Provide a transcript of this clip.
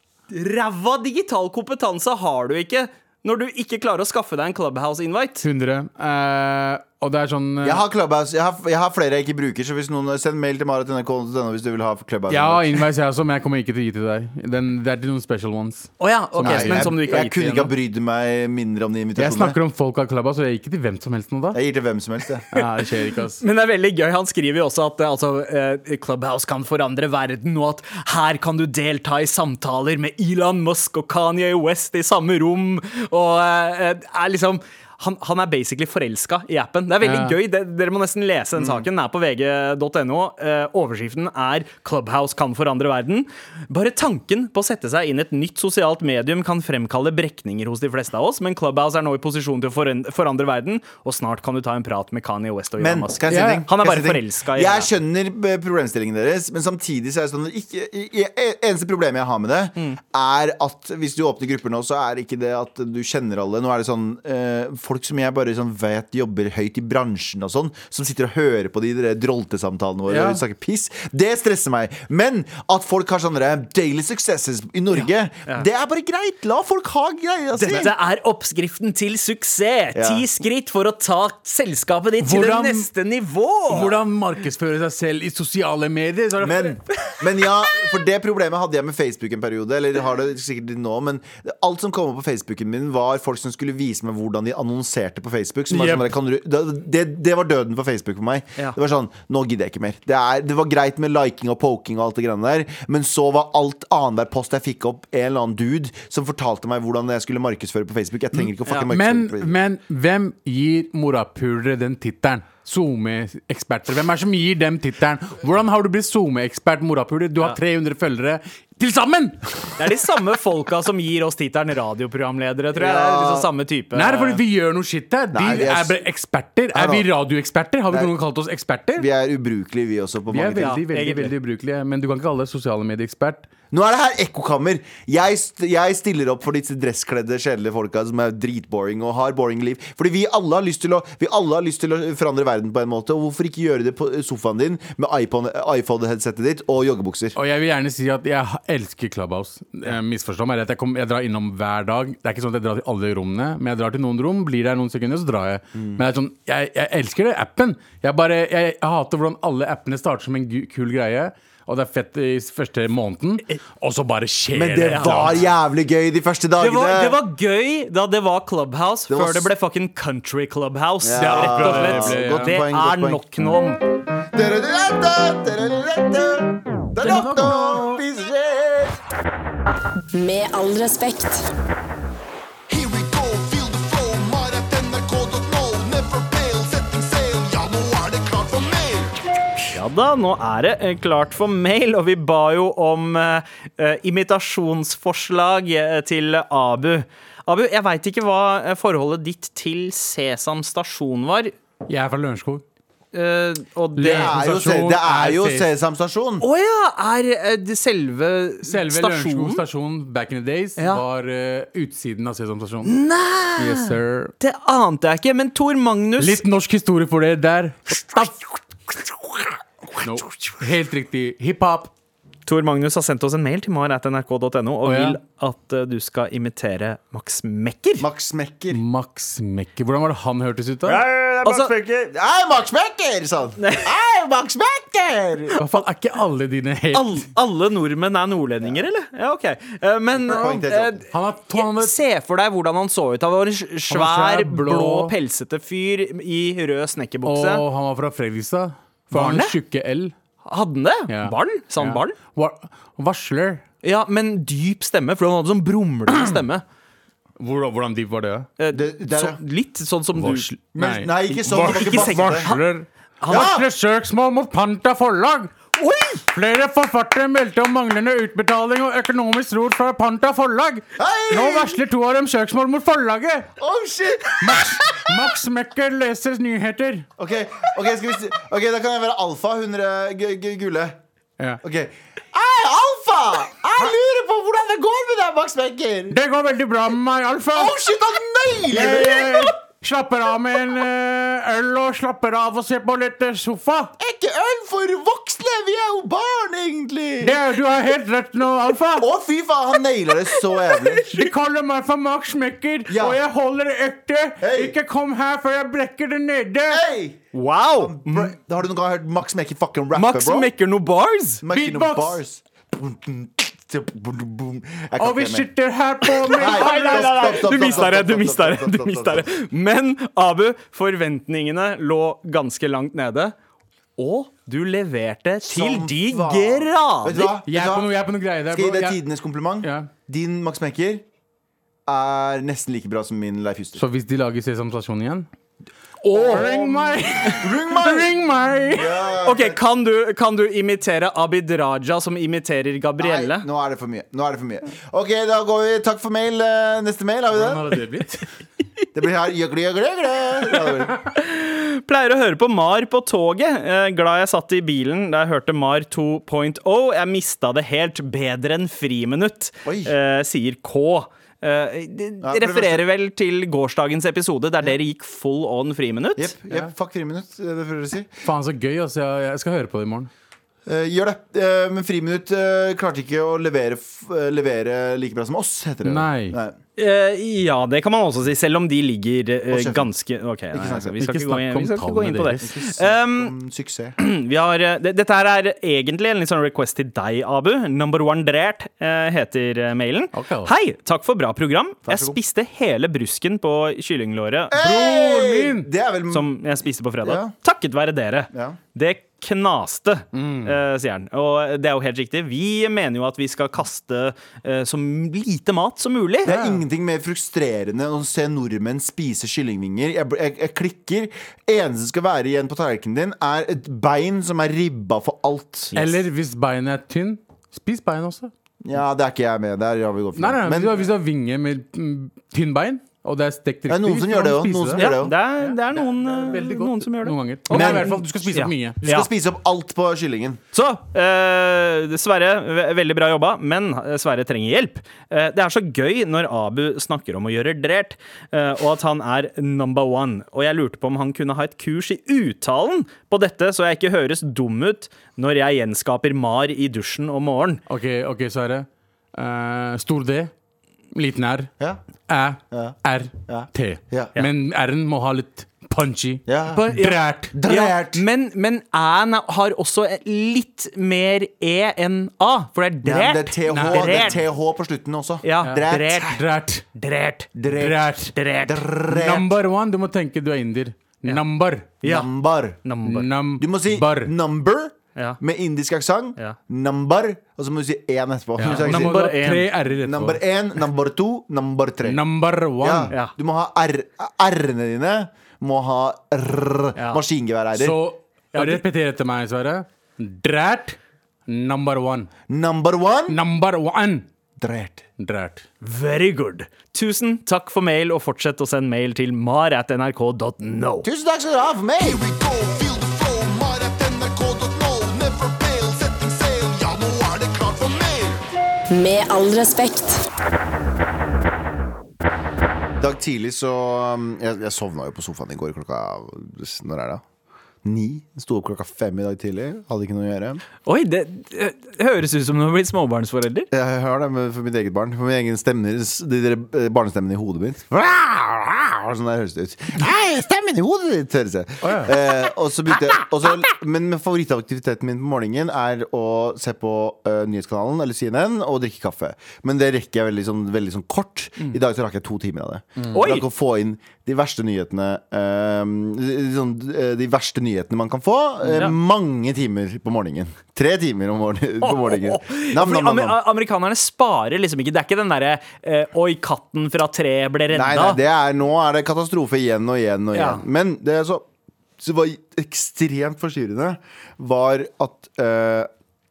ræva digital kompetanse har du ikke når du ikke klarer å skaffe deg en Clubhouse-invite? 100. eh, og det er sånn eh, Jeg har Clubhouse, jeg har, jeg har flere jeg ikke bruker, så hvis noen send mail til marit.nrk.no hvis du vil ha Clubhouse. Jeg har invice, eh, jeg også, men jeg kommer ikke til å gi til deg. Den, det er til noen special ones. Å ja, ok, Nei, men jeg, som du ikke har jeg gitt kunne til ikke ha brydd meg mindre om de Jeg invitasjonene. snakker om folk av klubba, så jeg gir ikke til hvem som helst nå, da. Jeg gir til hvem som helst, jeg. Ja, det skjer ikke, ass. Men det er veldig gøy. Han skriver jo også at eh, altså, eh, Clubhouse kan forandre verden, og at her kan du delta i samtaler med Elon Musk og Kanye West i samme rom. Og eh, er liksom han, han er basically forelska i appen. Det er veldig Ja. gøy. Det, dere må nesten lese den saken. Den er på vg.no. Eh, overskriften er 'Clubhouse kan forandre verden'. Bare tanken på å sette seg inn i et nytt sosialt medium kan fremkalle brekninger hos de fleste av oss, men Clubhouse er nå i posisjon til å foran- forandre verden, og snart kan du ta en prat med Kanye West og Men Elon Musk. kan jeg si Ja, en ja. ting? Han er Kan bare jeg si en ting? forelska i Jeg henne. skjønner eh, problemstillingen deres, men samtidig så er det sånn at ikke, i- i- Eneste problemet jeg har med det, er at hvis du åpner grupper nå, så er ikke det at du kjenner alle. Nå er det sånn eh, folk som jeg bare sånn vet jobber høyt i bransjen og sånn, som sitter og hører på de der droltesamtalene våre Ja. og snakker piss. Det stresser meg. Men at folk har sånne der daily successes i Norge, det er bare greit. La folk ha Altså, greia si. Dette er oppskriften til suksess. Ja. Ti skritt for å ta selskapet ditt til Hvordan- det neste nivå. Hvordan markedsføre seg selv i sosiale medier? Så er det Men, men ja, for det problemet hadde jeg med Facebook en periode. Eller har det sikkert nå, men alt som kom opp på Facebooken min, var folk som skulle vise meg hvordan de annonserte på Facebook. Som var Jep. sånn, der, kan du, det, det- det var døden for Facebook for meg. Ja. Det var sånn, Nå gidder jeg ikke mer. Det, er, det var greit med liking og poking, og alt det greiene der men så var alt annenhver post jeg fikk opp, en eller annen dude som fortalte meg hvordan jeg skulle markedsføre på Facebook. Jeg trenger ikke å fucking Mm. Men, markedsføre på Facebook. men hvem gir morapulere den tittelen? SoMe-eksperter. Hvem er det som gir dem tittelen? Hvordan har du blitt SoMe-ekspert morapuler? Du har 300 følgere til sammen! Det er de samme folka som gir oss tittelen radioprogramledere, tror jeg. Det er Ja. liksom samme type. Nei, det er fordi vi gjør noe shit her. De Nei, vi er er s- bare eksperter. Nei, Er vi da. radioeksperter? Har vi Nei. noen gang kalt oss eksperter? Vi er ubrukelige, vi også, på Vi mange er ting. veldig, Ja, veldig egentlig. veldig ubrukelige, men du kan ikke kalle deg sosiale medieekspert. Nå er det her ekkokammer. Jeg, st jeg stiller opp for disse dresskledde, kjedelige folka som er dritboring og har boring liv. Fordi vi alle har lyst til å, vi alle har lyst til å forandre verden på en måte. Og hvorfor ikke gjøre det på sofaen din med iPhone- iPhone-headsetet ditt og joggebukser? Og jeg vil gjerne si at jeg elsker Clubhouse. Eh, Misforstå meg rett, jeg, kom, jeg drar innom hver dag. Det er ikke sånn at jeg drar til alle rommene, men jeg drar til noen rom, blir der noen sekunder, så drar jeg. Men det er sånn, jeg, jeg elsker det, appen. Jeg, bare, jeg, jeg hater hvordan alle appene starter som en gu- kul greie, og det er fett i s- første måneden, og så bare skjer Men det et eller var annet. jævlig gøy de første det, dagene. var, det var gøy da det var Clubhouse, Det var før det s- ble fucking Country Clubhouse. Ja, rett og slett. det ble- godt det poeng, godt er poeng. nok nå. Det er nok nå, vi ses! Med all respekt. Here we go, feel the flow, maratnrk.no. Never fail, setting sail. Ja, nå er det klart for mer. Ja da, nå er det eh, klart for mail, og vi ba jo om eh, eh, imitasjonsforslag eh, til Abu. Abu, jeg veit ikke hva eh, forholdet ditt til Sesam stasjon var. Jeg er fra Lørenskog. eh, og det Det Ja. er jo, se- det er jo Sesam stasjon. Å ja! Er eh, det selve, Selve Lørenskog stasjonen? stasjon back in the days Ja. var eh, utsiden av Sesam stasjon. Nei! Yes, sir. Det ante jeg ikke, men Tor Magnus Litt norsk historie for dere der. No. Helt riktig. Hiphop. Tor Magnus har sendt oss en mail til mar.nrk.no og Å ja. vil at eh, du skal imitere Max Mekker. Max Mekker. Max Mekker. Hvordan var det han hørtes ut da? Altså- Hei, Max Mekker! sa han. Hei, Max Mekker! Hva faen, er ikke alle dine helt All, alle nordmenn er nordlendinger, eller? Ja, ok. Eh, Men Poeng til eh, Trond. Han er jeg- tånet. se for deg hvordan han så ut. Han var en sj- svær, svær, blå, blå, pelsete fyr i rød Og snekkerbukse. han var fra Fredrikstad. For Var han han det? tjukke L. Hadde han det? Ja. Ball? Sa han Ja. ball? Var- Varsler. Ja, men dyp stemme, for han hadde sånn brumlete stemme. Hvor, hvordan dyp var det? Eh, Det- det er- så, litt sånn som du Varsl- Men, nei, ikke sånn. det var Ikke ikke sekk- basse. Varsler. Ja! Varsler søksmål mot Panta forlag. Flere forfattere meldte om manglende utbetaling og økonomisk rot fra Panta forlag. Hei! Nå varsler to av dem søksmål mot forlaget. Oh, shit! Max Mekker leser nyheter. Ok, ok, skal vi se. ok, da kan jeg være alfa, hun eh, gu- gu- gule. Ja. Ok. Hei, alfa! Jeg lurer på hvordan det går med deg, Max Becker. Det går veldig bra med meg, Alfa. Oh, shit, han nailer Jeg det! eh, slapper av med en eh, øl og slapper av og ser på litt eh, sofa. Ikke øl for voksne, vi er jo barn, egentlig. Det, du har helt rett nå, Alfa. Å, fy faen, han nailer det så jævlig. De kaller meg for Max Mekker, Ja. og jeg holder ekte. Hei. Ikke kom her før jeg brekker det nede. Hey! Wow! Bro, har du noen gang hørt Max Mekker fucking rappe, Mm. Max bro? mekker noe bars! Mac in the Beatbox. bars. Boom, boom, tsk, boom, boom, boom. Jeg kan Og vi ikke mer. sitter her på min Nei, Nei, nei, nei, nei. Stopp, stopp, Du stopp, mista det, stopp, du stopp, mista det. stopp, du stopp, mista det Men Abu, forventningene lå ganske langt nede. Og du leverte til Som de faen. Vet du grader! hva? Vet du Jeg er på hva? noe, jeg er på noe greier der. Skal jeg gi bro. deg Jeg- tidenes kompliment? Ja. Din Max Mekker er nesten like bra som min Leif Juster. Så hvis de lager Sesam Stasjon igjen Og Ring meg! Ring meg! OK, kan du, kan du imitere Abid Raja som imiterer Gabrielle? Nei, nå er det for mye. Nå er det for mye. Ok, da går vi. Takk for mail. Eh, Neste mail, har vi Hvordan det? hadde det blitt? Det blir her. Jøgle, jøgle, jøgle. Ja, det blir- Pleier å høre på Mar på toget. Eh, glad jeg satt i bilen da jeg hørte Mar 2.0. Jeg mista det helt. Bedre enn friminutt, Oi. eh, sier K. Eh, det Ja, for det refererer vel til gårsdagens episode der dere gikk full on friminutt. Jepp. jepp, Fuck friminutt, det prøver jeg å si. Faen, så gøy. Altså. Jeg, jeg skal høre på det i morgen. Eh, gjør det. Eh, men Friminutt eh, klarte ikke å levere, f eh, levere like bra som oss, heter det. Nei. Eh, ja, det kan man også si, selv om de ligger eh, Og Sheffield. ganske Ok, nei, altså, snakk- vi skal ikke ikke gå inn, snakk vi skal om ikke gå inn på det. tallene Um, Mm, Suksess. Vi har, eh, det, dette her er egentlig en litt sånn request til deg, Abu. Number one drert eh, heter eh, mailen. Ok. Hei! Takk for bra program. Jeg så god. spiste hele brusken på kyllinglåret Hey! min! Det er vel som jeg spiste på fredag. Ja. Takket være dere. Ja. Det knaste, eh, sier han. Og det er jo helt riktig. Vi mener jo at vi skal kaste eh, så lite mat som mulig. Det er ingenting mer frustrerende enn å se nordmenn spise kyllingvinger. Jeg, jeg, jeg klikker. Eneste som skal være igjen på tallerkenen din, er et bein som er ribba for alt. Eller hvis beinet er tynn, spis bein også. Ja, det er ikke jeg med. Der har vi gått for Nei, nei, nei, Men hvis du har- Hvis du har vinge med mm, tynn bein, og det er stekt er riktig noen som så gjør kan det du også, spise noen som Ja, gjør det det også. er, det er noen, eh, Veldig godt. noen som gjør det. Noen ganger. Og Men- i hvert fall, du skal spise Ja. opp mye. du skal spise opp alt på kyllingen. Så eh, Sverre, ve- veldig bra jobba, men eh, Sverre trenger hjelp. Eh, det er så gøy når Abu snakker om å gjøre drert, eh, og at han er number one. Og jeg lurte på om han kunne ha et kurs i uttalen på dette, så jeg ikke høres dum ut når jeg gjenskaper Mar i dusjen om morgenen. Ok, ok, Sverre. Eh, stor D, liten R. Ja. Æ, Ja. R, T. Ja. Men R-en må ha litt punchy. Ja. Drært. Ja, Drært. men men æ-en har også litt mer e enn a, for det Ja, er det er drert. TH, Nei. det er TH på slutten også. Ja, Drært. drert. Drært. Drert. Drært. Drert. Drært. Number one, du må tenke du er indier. Number. Ja. Nambar. Number. Number. Du må si number Ja. med indisk aksent. Ja. Nambar. Og så må du si én etterpå. Ja. Du skal ikke si Number Number en. Tre R-er etterpå. Number én, number to, number tre. Number ja. one. Ja. Du må ha R- R-ene dine. Må ha r Ja. maskingeværeirer. Så repeter etter meg, Sverre. Drært. Number one. Number one Number one. Drert. Drært. Very good. Tusen takk for mail, og fortsett å sende mail til mar.nrk.no. Tusen takk skal dere ha for meg! Here we go, feel the flow, mar at nrk.no. Never fail, setting sail, ja nå er det klart for mer. Med all respekt. I dag tidlig så um, Jeg, jeg sovna jo på sofaen i går klokka Når er det? Ni. Sto opp klokka fem i dag tidlig. Hadde ikke noe å gjøre. Oi, det, det høres ut som du har blitt småbarnsforelder. Jeg hører det med, for mitt eget barn. For min egen stemmer, s- de der eh, barnestemmene i hodet mitt. Sånn der høres det ut. Hei, stemmen i hodet ditt! Høres det. Eh, og så begynte jeg og så- Men favorittaktiviteten min på morgenen er å se på eh, nyhetskanalen eller CNN og drikke kaffe. Men det rekker jeg veldig sånn, veldig sånn kort. I dag så rakk jeg to timer av det. Mm. Oi! Jeg rakk å få inn de verste nyhetene eh, de, ehm, sånn, eh, de verste nyhetene man kan få. eh, Ja. Mange timer på morgenen. Tre timer om morgen- på morgenen. Ja, Nam, fordi nam, nam, amer- nam. Amerikanerne sparer liksom ikke. Det er ikke den derre eh, 'oi, katten fra treet ble redda'. Nei, nei, det er, nå er det katastrofe igjen og igjen og Ja. igjen. Men det som var ekstremt forstyrrende, var at eh,